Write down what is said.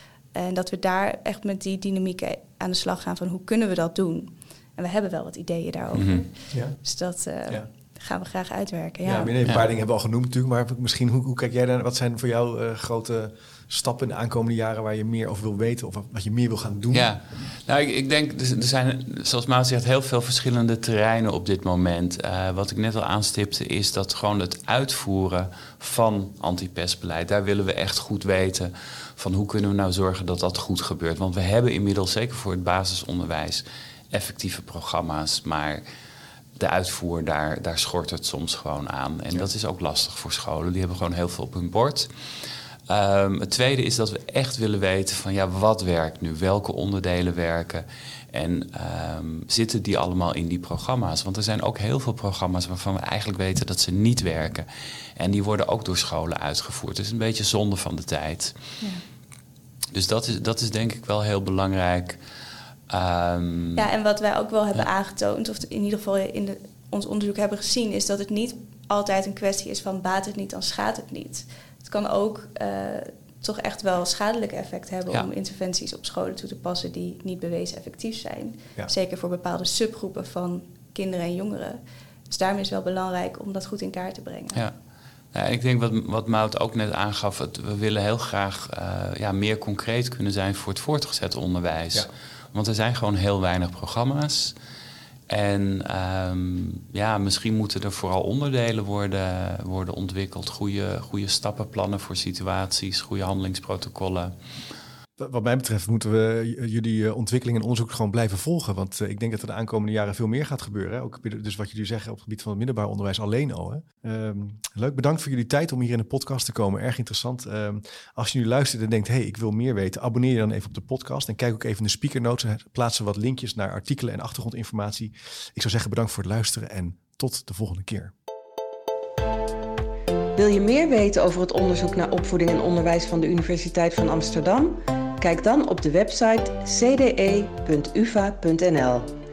En dat we daar echt met die dynamieken aan de slag gaan van hoe kunnen we dat doen. En we hebben wel wat ideeën daarover. Mhm. ja. Dus dat uh, gaan we graag uitwerken. Ja, ja een paar dingen hebben we al genoemd natuurlijk, maar misschien hoe, hoe kijk jij daar? Wat zijn voor jou uh, grote stappen in de aankomende jaren waar je meer over wil weten of wat je meer wil gaan doen? Ja, nou ik, ik denk, er zijn, zoals Maat zegt, heel veel verschillende terreinen op dit moment. Uh, wat ik net al aanstipte, is dat gewoon het uitvoeren van antipestbeleid, daar willen we echt goed weten van hoe kunnen we nou zorgen dat dat goed gebeurt. Want we hebben inmiddels, zeker voor het basisonderwijs, effectieve programma's, maar de uitvoer, daar, daar schort het soms gewoon aan. En dat is ook lastig voor scholen. Die hebben gewoon heel veel op hun bord. Um, het tweede is dat we echt willen weten van ja, wat werkt nu? Welke onderdelen werken? En um, zitten die allemaal in die programma's? Want er zijn ook heel veel programma's waarvan we eigenlijk weten dat ze niet werken. En die worden ook door scholen uitgevoerd. Het is een beetje zonde van de tijd. Ja. Dus dat is, dat is denk ik wel heel belangrijk. Um, ja, en wat wij ook wel hebben aangetoond, of in ieder geval in de, ons onderzoek hebben gezien, is dat het niet altijd een kwestie is van baat het niet, dan schaadt het niet. Het kan ook uh, toch echt wel schadelijke effect hebben om interventies op scholen toe te passen die niet bewezen effectief zijn. Zeker voor bepaalde subgroepen van kinderen en jongeren. Dus daarom is het wel belangrijk om dat goed in kaart te brengen. Ja. Ja, ik denk wat, wat Mout ook net aangaf, het, we willen heel graag uh, ja, meer concreet kunnen zijn voor het voortgezet onderwijs. Ja. Want er zijn gewoon heel weinig programma's. En um, ja, misschien moeten er vooral onderdelen worden, worden ontwikkeld. Goede, goede stappenplannen voor situaties, goede handelingsprotocollen. Wat mij betreft moeten we jullie eh, ontwikkeling en onderzoek gewoon blijven volgen. Want eh, ik denk dat er de aankomende jaren veel meer gaat gebeuren. Ook dus wat jullie zeggen op het gebied van het middelbaar onderwijs alleen al. Ehm, leuk, bedankt voor jullie tijd om hier in de podcast te komen. Erg interessant. Ehm, als je nu luistert en denkt, hey, ik wil meer weten, abonneer je dan even op de podcast. En kijk ook even in de speaker notes. Plaatsen wat linkjes naar artikelen en achtergrondinformatie. Ik zou zeggen bedankt voor het luisteren en tot de volgende keer. Wil je meer weten over het onderzoek naar opvoeding en onderwijs van de Universiteit van Amsterdam? Kijk dan op de website cde.uva.nl.